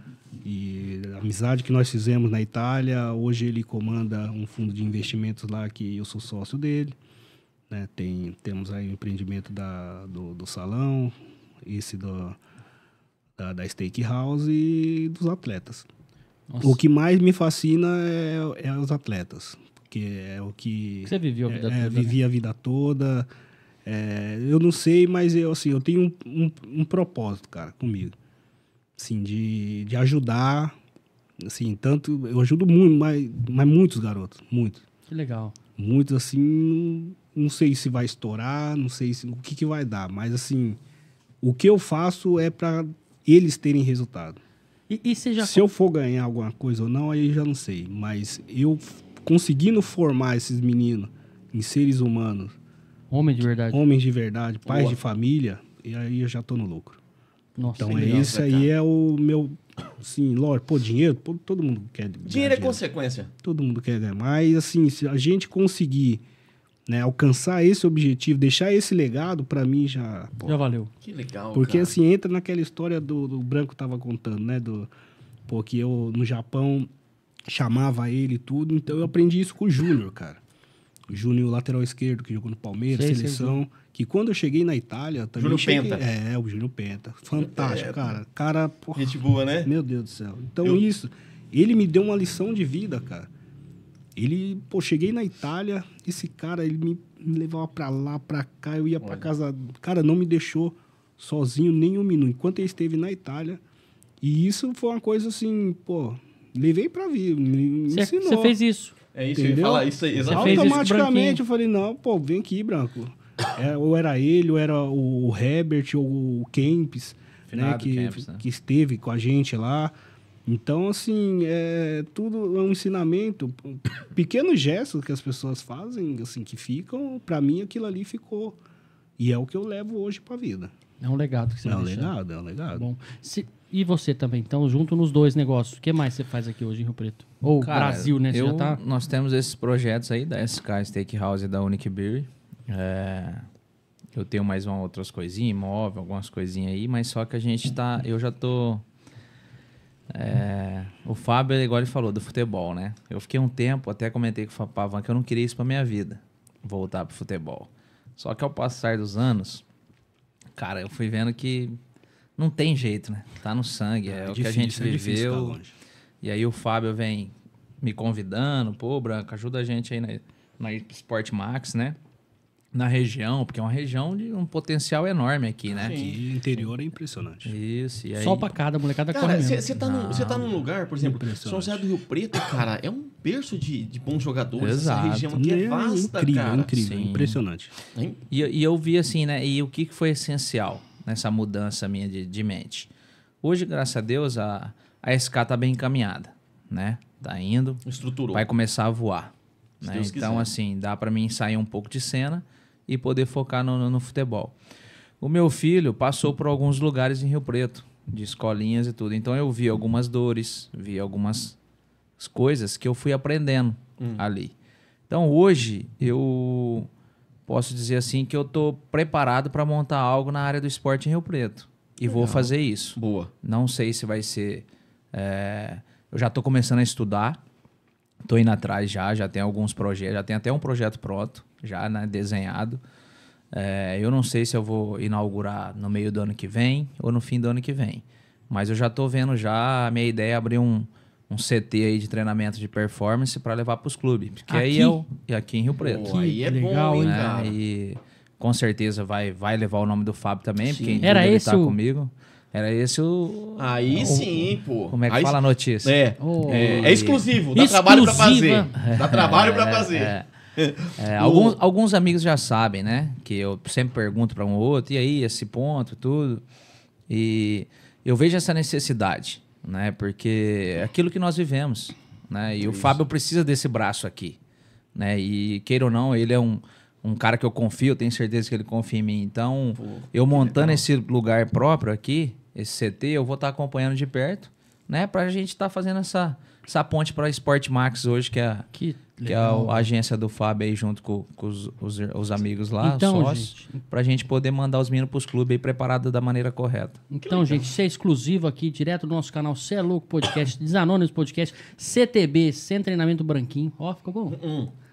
E a amizade que nós fizemos na Itália, hoje ele comanda um fundo de investimentos lá que eu sou sócio dele. Né? Tem, temos aí o empreendimento da, do, do salão, esse do, da, da Steakhouse e dos atletas. Nossa. O que mais me fascina é, é os atletas, porque é o que Você viveu a vida é, toda, né? vivi a vida toda. É, eu não sei, mas eu assim, eu tenho um, um, um propósito, cara, comigo, assim, de, de ajudar, assim, tanto eu ajudo muito, mas, mas muitos garotos, muitos, Que legal. muitos assim, não, não sei se vai estourar, não sei se, o que que vai dar, mas assim, o que eu faço é para eles terem resultado. E, e. Se eu for ganhar alguma coisa ou não, aí já não sei. Mas eu conseguindo formar esses meninos em seres humanos, Homem de verdade. homens de verdade, pais Boa. de família, e aí eu já tô no lucro. Nossa, Então que é esse né, aí é o meu, assim, lógico, pô, dinheiro, pô, todo mundo quer Dinheiro é dinheiro. consequência. Todo mundo quer ganhar. Mas, assim, se a gente conseguir né, alcançar esse objetivo, deixar esse legado, pra mim já... pô, Já valeu. Que legal, porque cara. assim, entra naquela história do, do Branco tava contando, né? Do, pô, que eu no Japão chamava ele e tudo. Então eu aprendi isso com o Júnior, cara. O Júnior, lateral esquerdo, que jogou no Palmeiras, Sei, sei, seleção. que quando eu cheguei na Itália, também Júnior cheguei, Penta. É, o Júnior Penta. Fantástico, É, cara. Cara, porra, Gente boa, né? meu Deus do céu. Então Eu- isso, ele me deu uma lição de vida, cara. Ele, pô, cheguei na Itália, esse cara, ele me, me levava pra lá, pra cá, eu ia pra Olha. casa. Cara, não me deixou sozinho nem um minuto, enquanto ele esteve na Itália. E isso foi uma coisa assim, pô, levei pra vida, me, Você ensinou. você fez isso. É isso, eu ia Entendeu? falar isso aí, Você exatamente. fez isso. Automaticamente eu falei, não, pô, vem aqui, Branco. É, ou era ele, ou era o Herbert, ou o Kempis, né, que, Kempis, né? que esteve com a gente lá. Então, assim, é, tudo é um ensinamento. Pequenos gestos que as pessoas fazem, assim, que ficam, pra mim aquilo ali ficou. E é o que eu levo hoje pra vida. É um legado que você é um deixar. legado, é um legado. Bom. Se- e você também, então, junto nos dois negócios. O que mais você faz aqui hoje em Rio Preto? Ou Cara, Brasil, né? Você eu- já tá... Nós temos esses projetos aí da SK Steakhouse e da Unique Beer. É, eu tenho mais uma, outras coisinhas, imóvel, algumas coisinhas aí, mas só que a gente tá. Eu já tô. É, o Fábio, igual ele falou, do futebol, né? Eu fiquei um tempo, até comentei com o Pavan que eu não queria isso pra minha vida, voltar pro futebol. Só que ao passar dos anos, cara, eu fui vendo que não tem jeito, né? Tá no sangue, é, o que a gente difícil, é difícil ficar viveu. longe. E aí o Fábio vem me convidando, pô, Branco, ajuda a gente aí na, na Sport Max, né? Na região, porque é uma região de um potencial enorme aqui, né? Aqui, interior é impressionante. Isso, e aí... Só pra cada molecada Cara, você tá, num- tá num lugar, por exemplo, São. José do Rio Preto, cara, é um berço de, de bons jogadores. Exato. Essa região aqui é vasta, incrível, cara. incrível, Sim. impressionante. E, e eu vi assim, né? E o que foi essencial nessa mudança minha de, de mente? Hoje, graças a Deus, a, a SK tá bem encaminhada, né? Tá indo, Estruturou. vai começar a voar. Né? Então, quiser. assim, dá pra mim sair um pouco de cena e poder focar no, no- futebol. O meu filho passou por alguns lugares em Rio Preto, de escolinhas e tudo. Então, eu vi algumas dores, vi algumas coisas que eu fui aprendendo Hum. ali. Então, hoje, eu posso dizer assim que eu tô preparado para montar algo na área do esporte em Rio Preto. E vou Legal. fazer isso. Boa. Não sei se vai ser é, eu já tô começando a estudar. Tô indo atrás já, já tem alguns projetos, já tem até um projeto pronto, já né, desenhado. É, eu não sei se eu vou inaugurar no meio do ano que vem ou no fim do ano que vem. Mas eu já tô vendo já, a minha ideia é abrir um, um CT aí de treinamento de performance para levar para os clubes. Porque aí Aqui? é o, e aqui em Rio Preto. Pô, aí é legal, bom, hein, né? cara? E com certeza vai, vai levar o nome do Fábio também, porque em Era ele esse tá o- comigo. Era esse o. Aí o- sim, pô. Como é que Aí fala a notícia? É, Oh. é, é exclusivo, dá trabalho pra fazer. Exclusiva. Dá trabalho pra fazer. É, é, alguns, alguns amigos já sabem, né? Que eu sempre pergunto para um ou outro, e aí, esse ponto, tudo. E eu vejo essa necessidade, né? Porque é aquilo que nós vivemos, né? E o Fábio precisa desse braço aqui, né? E queira ou não, ele é um, um cara que eu confio, eu tenho certeza que ele confia em mim. Então, eu montando esse lugar próprio aqui, esse CT, eu vou estar acompanhando de perto, né? Pra gente estar fazendo essa, essa ponte para Sport Max hoje, que é a, Que que é a, a agência do Fábio aí junto com, com os, os, os amigos lá, Então, sócios, gente. pra gente poder mandar os meninos pros clubes aí preparados da maneira correta. Então, gente, isso é exclusivo aqui, direto do nosso canal Cê é Louco Podcast, Desanônimos Podcast, CTB, Sem Treinamento Branquinho. Ó, ficou bom?